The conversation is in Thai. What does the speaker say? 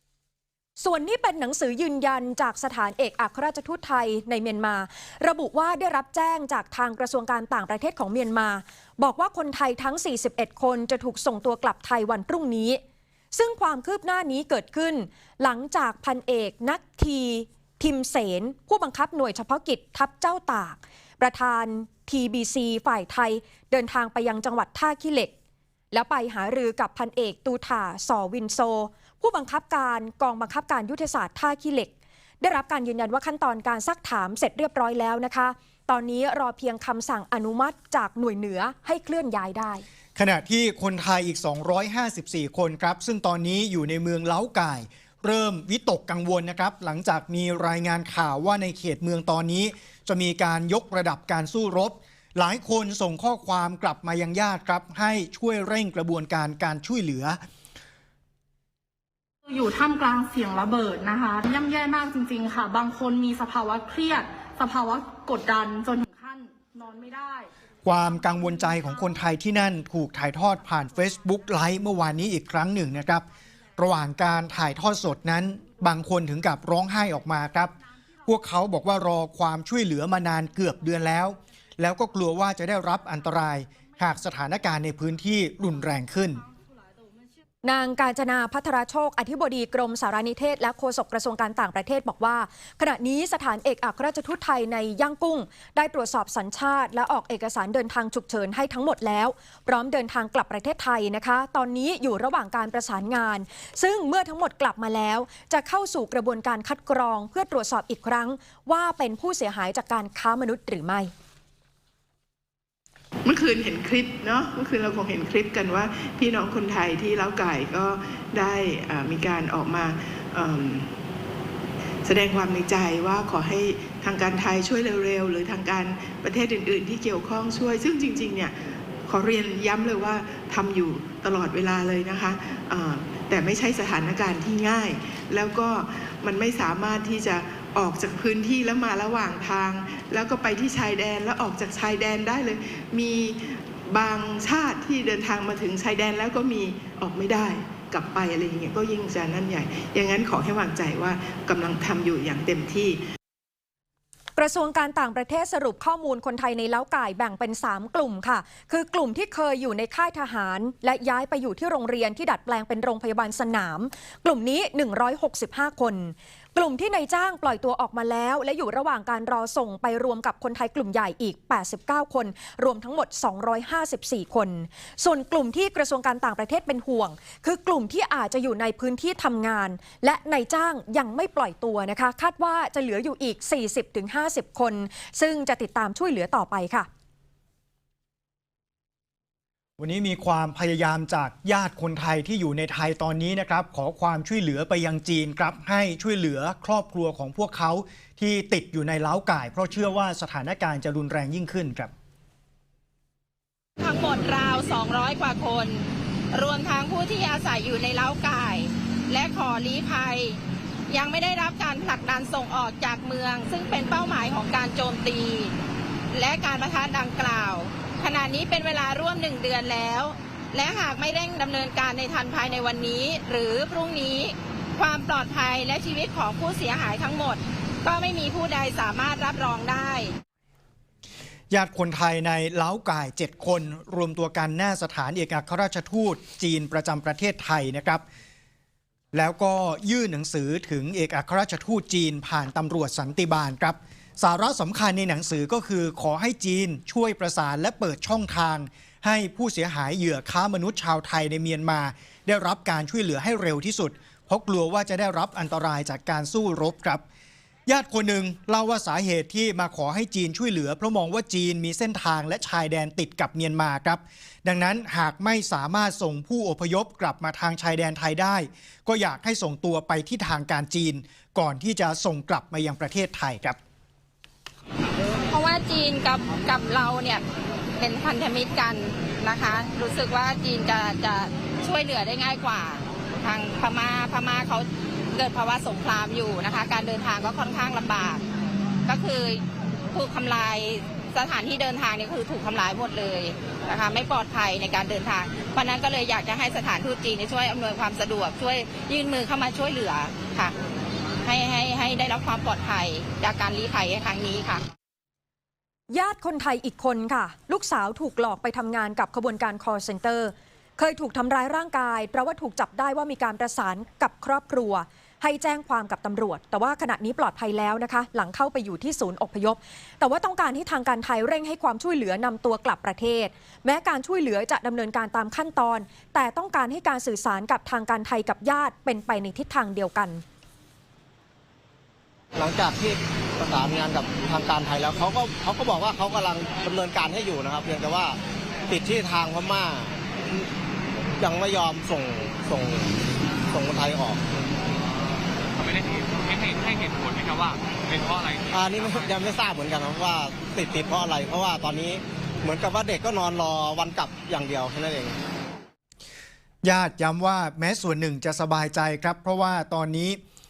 ส่วนนี้เป็นหนังสือยืนยันจากสถานเอกอัครราชทูตไทยในเมียนมา ระบุว่าได้รับแจ้งจากทางกระทรวงการต่างประเทศของเมียนมา บอกว่าคนไทยทั้ง 41 คนจะถูกส่งตัวกลับไทยวันพรุ่งนี้ ซึ่งความคืบหน้านี้เกิดขึ้น หลังจากพันเอกนักทีทิมเสน ผู้บังคับหน่วยเฉพาะกิจทัพเจ้าตาก ประธาน TBC ฝ่ายไทย เดินทางไปยังจังหวัดท่าขี้เหล็ก แล้วไปหารือกับพันเอกตูถาสอวินโซ ผู้บังคับการกองบังคับการยุทธศาสตร์ท่าขี้เหล็ก ได้รับการยืนยันว่าขั้นตอนการซักถามเสร็จเรียบร้อยแล้วนะคะ ตอนนี้รอเพียงคำสั่งอนุมัติจากหน่วยเหนือให้เคลื่อนย้ายได้ ขณะที่คนไทยอีก 254 คนครับ ซึ่งตอนนี้อยู่ในเมืองเล้าก่ายเริ่มวิตกกังวลนะครับ หลังจากมีรายงานข่าวว่าในเขตเมืองตอนนี้ จะมีการยกระดับการสู้รบ หลายคนส่งข้อความกลับมายังญาติครับ ให้ช่วยเร่งกระบวนการการช่วยเหลือ อยู่ท่ามกลางเสียงระเบิดนะคะย่ำแย่มากจริง ๆ ค่ะ บางคนมีสภาวะเครียด สภาวะกดดันจนถึงขั้นนอนไม่ได้ ความกังวลใจของคนไทยที่นั่นถูกถ่ายทอดผ่าน Facebook ไลฟ์เมื่อวานนี้อีกครั้งหนึ่งนะครับ ระหว่างการถ่ายทอดสดนั้น บางคนถึงกับร้องไห้ออกมาครับ พวกเขาบอกว่ารอความช่วยเหลือมานานเกือบเดือนแล้ว แล้วก็กลัวว่าจะได้รับอันตราย หากสถานการณ์ในพื้นที่รุนแรงขึ้น นางการจนาพัทรโชค อธิบดีกรมสารนิเทศ และโฆษกกระทรวงการต่างประเทศบอกว่า ขณะนี้สถานเอกอัครราชทูตไทยในย่างกุ้ง ได้ตรวจสอบสัญชาติ และออกเอกสารเดินทางฉุกเฉินให้ทั้งหมดแล้ว พร้อมเดินทางกลับประเทศไทยนะคะ ตอนนี้อยู่ระหว่างการประสานงาน ซึ่งเมื่อทั้งหมดกลับมาแล้ว จะเข้าสู่กระบวนการคัดกรอง เพื่อตรวจสอบอีกครั้ง ว่าเป็นผู้เสียหายจากการค้ามนุษย์หรือไม่ เมื่อคืนเห็นคลิปเนาะเมื่อคืนเราคงเห็นคลิปกันว่า พี่น้องคนไทยที่เล้าไก่ก็ได้มีการออกมาแสดงความในใจว่าขอให้ทางการไทยช่วยเร็วๆ หรือทางการประเทศอื่น ๆ ที่เกี่ยวข้องช่วย ซึ่งจริง ๆ เนี่ยขอเรียนย้ำเลยว่าทำอยู่ตลอดเวลาเลยนะคะแต่ไม่ใช่สถานการณ์ที่ง่าย แล้วก็มันไม่สามารถที่จะ ออกจากพื้นที่แล้วมาระหว่างทาง แล้วก็ไปที่ชายแดนแล้วออกจากชายแดนได้เลย มีบางชาติที่เดินทางมาถึงชายแดนแล้วก็มีออกไม่ได้กลับไปอะไรอย่างเงี้ยก็ยิ่งจะนั่นใหญ่ อย่างนั้นขอให้วางใจว่ากำลังทำอยู่อย่างเต็มที่กระทรวงการต่างประเทศสรุปข้อมูลคนไทยในเล้าก่ายแบ่งเป็น 3 กลุ่มค่ะ คือกลุ่มที่เคยอยู่ในค่ายทหาร และย้ายไปอยู่ที่โรงเรียนที่ดัดแปลงเป็นโรงพยาบาลสนาม กลุ่มนี้ 165 คน กลุ่มที่นายจ้างปล่อยตัวออกมาแล้ว และอยู่ระหว่างการรอส่งไปรวมกับคนไทยกลุ่มใหญ่อีก 89 คน รวมทั้งหมด 254 คน ส่วนกลุ่มที่กระทรวงการต่างประเทศเป็นห่วง คือกลุ่มที่อาจจะอยู่ในพื้นที่ทำงาน และนายจ้างยังไม่ปล่อยตัวนะคะ คาดว่าจะเหลืออยู่อีก 40-50 คน ซึ่งจะติดตามช่วยเหลือต่อไปค่ะ วันนี้มีความพยายามจากญาติคนไทยที่อยู่ในไทยตอนนี้นะครับ ขอความช่วยเหลือไปยังจีนครับ ให้ช่วยเหลือครอบครัวของพวกเขาที่ติดอยู่ในเล้าไก่ เพราะเชื่อว่าสถานการณ์จะรุนแรงยิ่งขึ้นครับ ทั้งหมดราว 200 กว่าคน รวมทั้งผู้ที่อาศัยอยู่ในเล้าไก่และขอลี้ภัย ยังไม่ได้รับการผลักดันส่งออกจากเมือง ซึ่งเป็นเป้าหมายของการโจมตี และการประทะดังกล่าว ณะนี้เป็นเวลาร่วมหนึ่งเดือนแล้ว และหากไม่เร่งดำเนินการในทันภายในวันนี้ หรือพรุ่งนี้ ความปลอดภัยและชีวิตของผู้เสียหายทั้งหมด ก็ไม่มีผู้ใดสามารถรับรองได้ญาติคนไทยในเล้าก่าย 7 คน รวมตัวกันหน้าสถานเอกอัครราชทูตจีนประจำประเทศไทยนะครับ แล้วก็ยื่นหนังสือถึงเอกอัครราชทูตจีนผ่านตำรวจสันติบาลครับ สาระสำคัญในหนังสือก็คือขอให้จีนช่วยประสานและเปิดช่องทาง ให้ผู้เสียหายเหยื่อค้ามนุษย์ชาวไทยในเมียนมา ได้รับการช่วยเหลือให้เร็วที่สุด เพราะกลัวว่าจะได้รับอันตรายจากการสู้รบครับ ญาติคนหนึ่งเล่าว่าสาเหตุที่มาขอให้จีนช่วยเหลือ เพราะมองว่าจีนมีเส้นทางและชายแดนติดกับเมียนมาครับ ดังนั้นหากไม่สามารถส่งผู้อพยพกลับมาทางชายแดนไทยได้ ก็อยากให้ส่งตัวไปที่ทางการจีน ก่อนที่จะส่งกลับมายังประเทศไทยครับ เพราะว่าจีนกับกับเราเนี่ยเป็นพันธมิตรกันนะคะ รู้สึกว่าจีนจะจะช่วยเหลือได้ง่ายกว่า ทางพม่าพม่าเขา เกิดภาวะสงครามอยู่นะคะ การเดินทางก็ค่อนข้างลำบาก ก็คือถูกทำลายสถานที่เดินทางนี่คือถูกทำลายหมดเลยนะคะไม่ปลอดภัยในการเดินทาง เพราะนั้นก็เลยอยากจะให้สถานทูตจีนช่วยอำนวยความสะดวกช่วยยื่นมือเข้ามาช่วยเหลือค่ะ ให้ให้ให้ได้รับความปลอดภัยจากการลี้ภัยครั้งนี้ค่ะญาติคนไทยอีกคนค่ะ ลูกสาวถูกหลอกไปทำงานกับขบวนการ call center เคยถูกทำร้ายร่างกาย เพราะว่าถูกจับได้ว่ามีการประสานกับครอบครัว ให้แจ้งความกับตำรวจ แต่ว่าขณะนี้ปลอดภัยแล้วนะคะ หลังเข้าไปอยู่ที่ศูนย์อพยพ แต่ว่าต้องการให้ทางการไทยเร่งให้ความช่วยเหลือนำตัวกลับประเทศ แม้การช่วยเหลือจะดำเนินการตามขั้นตอน แต่ต้องการให้การสื่อสารกับทางการไทยกับญาติเป็นไปในทิศทางเดียวกัน หลังจากที่ประสานงานกับทางการไทยแล้วเขาก็เขาก็บอกว่าเขากำลังดำเนินการให้อยู่นะครับเพียงแต่ว่าติดที่ทางพม่า ยังไม่ยอมส่งส่งส่งคนไทยออกเขาไม่ได้ให้ให้ให้เหตุผลไหมครับว่า เป็นเพราะอะไรที่อันนี้ไม่ยังไม่ทราบเหมือนกันครับว่าติดติดเพราะอะไร เพราะว่าตอนนี้เหมือนกับว่าเด็กก็นอนรอวันกลับอย่างเดียวแค่นั้นเอง ญาติย้ำว่าแม้ส่วนหนึ่งจะสบายใจครับ เพราะว่าตอนนี้